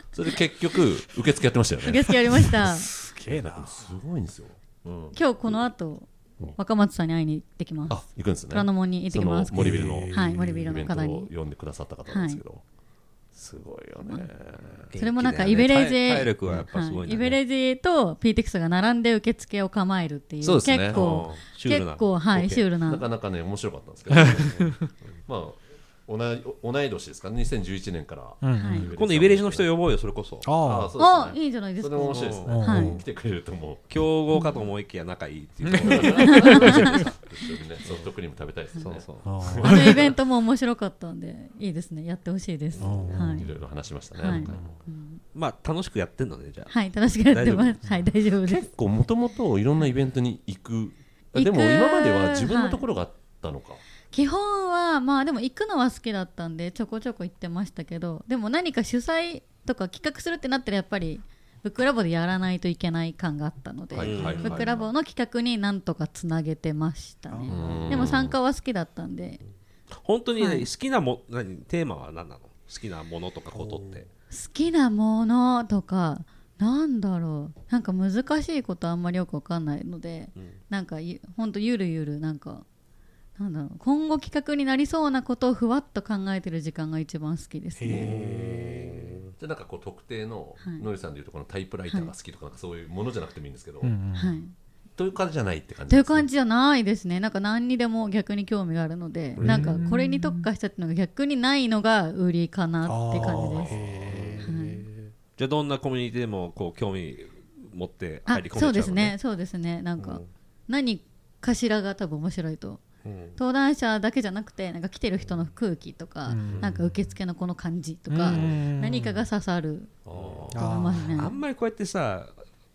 それで結局、受付やってましたよね。受付やり ましたすげえなすごいんですよ。今日この後若松さんに会いに行ってきますあ、行くんですね。虎ノ門に行ってきますその森ビルのはい森ビイルベのント方をに呼んでくださった方なんですけど。すごいよね。それもなんかイベレー元気ジ、だよね体体力はやっぱすごいんだねはイベレージと PTX が並んで受付を構えるっていうそうですね結構うんシュールな結構はいシュールななかなかね、面白かったんですけど。まあ同い、同い年ですからね、2011年から。はい今度イベレージの人呼ぼうよそれこそあああ、そうであすね。いいじゃないでそすれかも面白いですね。はいうん来てくれると思う。競合かと思いきや仲いいっていうところ一緒にねソフトクリーム食べたいですね。そうそうあああのイベントも面白かったんでいいですねやってほしいですはいろいろ話しましたね。はい今回もまあ楽しくやってんのねじゃあはい、楽しくやってま大丈す。はい、大丈夫です結。構もともといろんなイベントに行く。あでも行く今までは自分のところがあったのか。基本は、まあ、でも行くのは好きだったんで、ちょこちょこ行ってましたけど、でも何か主催とか企画するってなったら、やっぱり。ブックラボでやらないといけない感があったので、はいはいはいブックラボの企画になんとかつなげてましたね、うんでも参加は好きだったんで本当にね、はい好きなも何テーマは何なの好きなものとかことって好きなものとかなんだろうなんか難しいことあんまりよくわかんないので、なんかいほんとゆるゆるなんかなんだろう今後企画になりそうなことをふわっと考えてる時間が一番好きですね。じゃあなんかこう特定のはいノリさんでいうとこのタイプライターが好きとかなんかそういうものじゃなくてもいいんですけど、うんはい、という感じじゃないって感じとないんでうすね感じじゃないですねなんか何にでも逆に興味があるのでなんかこれに特化したっていうのが逆にないのが売りかなって感じです。ですじゃあどんなコミュニティでもこう興味持ってあ入り込んでちゃうそのうですね、そうですねなんか、何かしらが多分面白いとうん登壇者だけじゃなくてなんか来てる人の空気とか、うんなんか受付のこの感じとか、何かが刺さるあーと思いますねあんまりこうやってさ